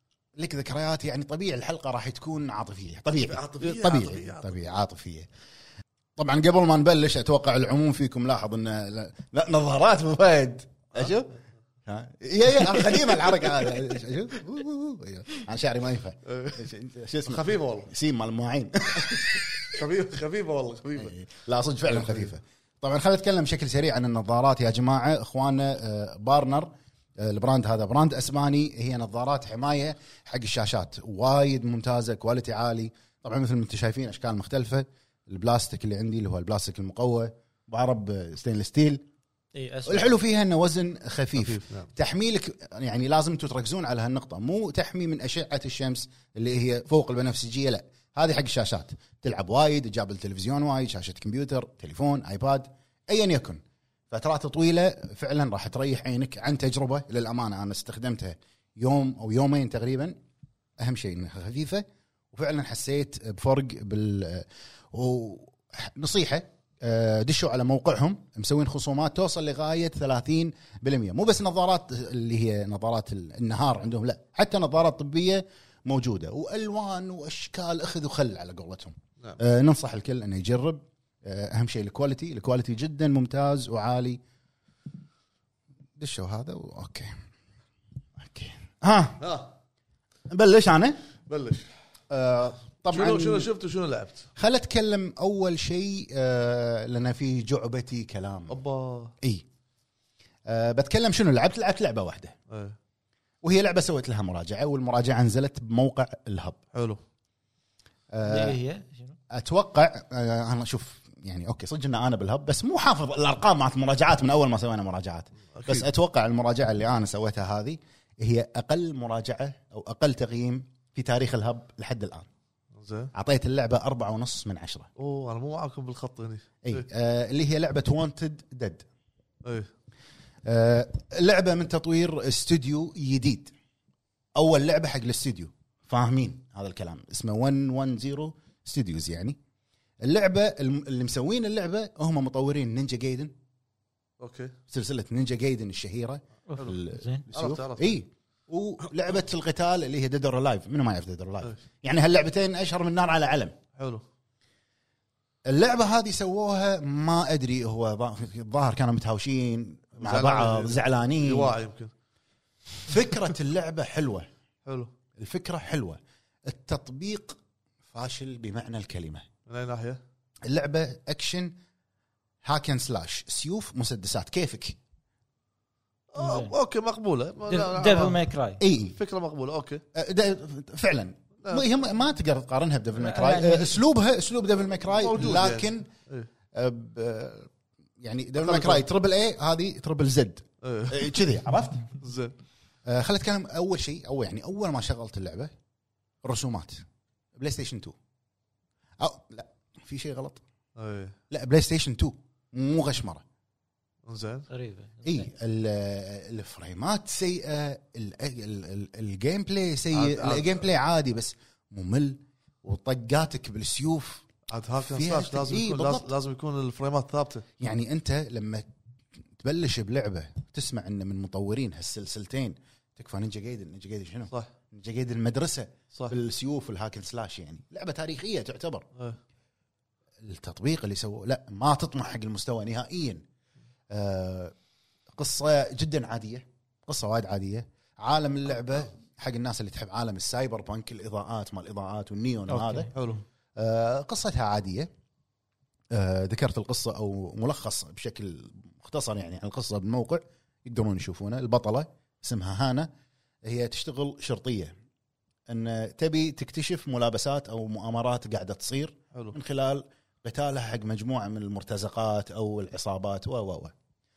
لك ذكريات يعني طبيعي الحلقه راح تكون عاطفيه طبيعي عاطفية، طبيعي عاطفية، طبيعي عاطفيه طبعا قبل ما نبلش اتوقع العموم فيكم لاحظ ان لا, لا نظارات ابو فهد اشوف ها يا يا قديمه الحركه هذه اشوف وو- وو- وو. أيوه. انا شعري ما ينفع شو اسمه خفيفه والله سيم مال المواعين خفيفه خفيفه والله خفيفه لا صدق فعلا خفيفه طبعا خلينا نتكلم بشكل سريع عن النظارات يا جماعه اخواننا آه، بارنر آه، البراند هذا براند اسباني هي نظارات حمايه حق الشاشات وايد ممتازه كواليتي عالي طبعا مثل ما انتم شايفين اشكال مختلفه البلاستيك اللي عندي اللي هو البلاستيك المقوى بعرب ستينلس ستيل اي اسود الحلو فيها انه وزن خفيف, خفيف خفيف، نعم. تحميلك يعني لازم انتم تركزون على هالنقطه مو تحمي من اشعه الشمس اللي هي فوق البنفسجيه لا هذه حق الشاشات تلعب وايد جاب التلفزيون وايد شاشه كمبيوتر تليفون ايباد ايا يكن فترات طويله فعلا راح تريح عينك عن تجربه للامانه انا استخدمتها يوم او يومين تقريبا اهم شيء انها خفيفه وفعلا حسيت بفرق بال ونصيحه آه، دشوا على موقعهم مسوين خصومات توصل لغايه 30% مو بس نظارات اللي هي نظارات ال- النهار عندهم لا حتى نظارات طبيه موجوده والوان واشكال اخذ وخل على قولتهم نعم. آه، ننصح الكل انه يجرب آه، اهم شيء الكواليتي الكواليتي جدا ممتاز وعالي دشوا هذا اوكي اوكي ها ها نبلش انا بلش آه، شنو شنو طبعا شفت وشنو لعبت؟ خل اتكلم اول شيء آه، لان في جعبتي كلام اوبا اي أه بتكلم شنو لعبت لعبت لعبه واحده إيه، وهي لعبه سويت لها مراجعه والمراجعه نزلت بموقع الهب حلو أه اللي هي إيه، شنو؟ اتوقع أه انا شوف يعني اوكي صدق ان انا بالهب بس مو حافظ الارقام مالت المراجعات من اول ما سوينا مراجعات أكيد. بس اتوقع المراجعه اللي انا سويتها هذه هي اقل مراجعه او اقل تقييم في تاريخ الهب لحد الان زين اعطيت اللعبه أربعة ونص من عشرة اوه انا مو معاكم بالخط هنا اي أه اللي هي لعبه وانتد ديد اي آه، لعبه من تطوير استوديو جديد اول لعبه حق الاستوديو فاهمين هذا الكلام اسمه 110 ستوديوز يعني اللعبه الم- اللي مسوين اللعبه هم مطورين نينجا جايدن اوكي سلسله نينجا جايدن الشهيره أوف، ال- زين عرفت- عرفت. اي ولعبه القتال اللي هي ديد اور لايف منو ما يعرف ديد اور إيه. لايف يعني هاللعبتين اشهر من نار على علم حلو اللعبه هذه سووها ما ادري هو ظا- الظاهر كانوا متهاوشين مع زعلانين. بعض زعلانين يواعي يمكن فكره اللعبه حلوه حلو الفكره حلوه التطبيق فاشل بمعنى الكلمه من اي ناحيه؟ اللعبه اكشن هاكن سلاش سيوف مسدسات كيفك آه، زين. اوكي مقبوله ما- لا- آه، لا- ديفل ماي كراي اي فكره مقبوله اوكي أه، ده- فعلا لا. ما- هي ما ما تقدر تقارنها بديفل لا، ماكراي لا. أه، اسلوبها اسلوب ديفل ماكراي موجود يعني. لكن إيه. أه، ب- أه، يعني ديفل أقل ماكراي فرق. تربل اي هذه تربل زد إيه، أه، كذي عرفت؟ زين أه، خليني اتكلم اول شيء اول يعني اول ما شغلت اللعبه الرسومات بلاي ستيشن 2 او لا في شيء غلط ايه لا بلاي ستيشن 2 مو غشمره زين غريبه اي ال- الفريمات سيئه ال- ال- ال- الجيم بلاي عاد- سيء عاد. الجيم بلاي عادي بس ممل وطقاتك بالسيوف عاد هاك أند فيها سلاش لازم إيه، يكون بالضبط. لازم, لازم يكون الفريمات ثابته يعني انت لما تبلش بلعبه تسمع انه من مطورين هالسلسلتين تكفى نينجا جايدن نينجا جايدن شنو؟ صح نينجا جايدن المدرسه صح بالسيوف والهاكن سلاش يعني لعبه تاريخيه تعتبر إيه. التطبيق اللي سووه لا ما تطمح حق المستوى نهائيا آه قصه جدا عاديه قصه وايد عاديه عالم اللعبه حق الناس اللي تحب عالم السايبر بانك الاضاءات ما الاضاءات والنيون أوكي. وهذا إيه، حلو آه قصتها عاديه آه ذكرت القصه او ملخص بشكل مختصر يعني عن القصه بالموقع يقدرون يشوفونه البطله اسمها هانا هي تشتغل شرطيه ان تبي تكتشف ملابسات او مؤامرات قاعده تصير حلو من خلال قتالها حق مجموعه من المرتزقات او العصابات و و و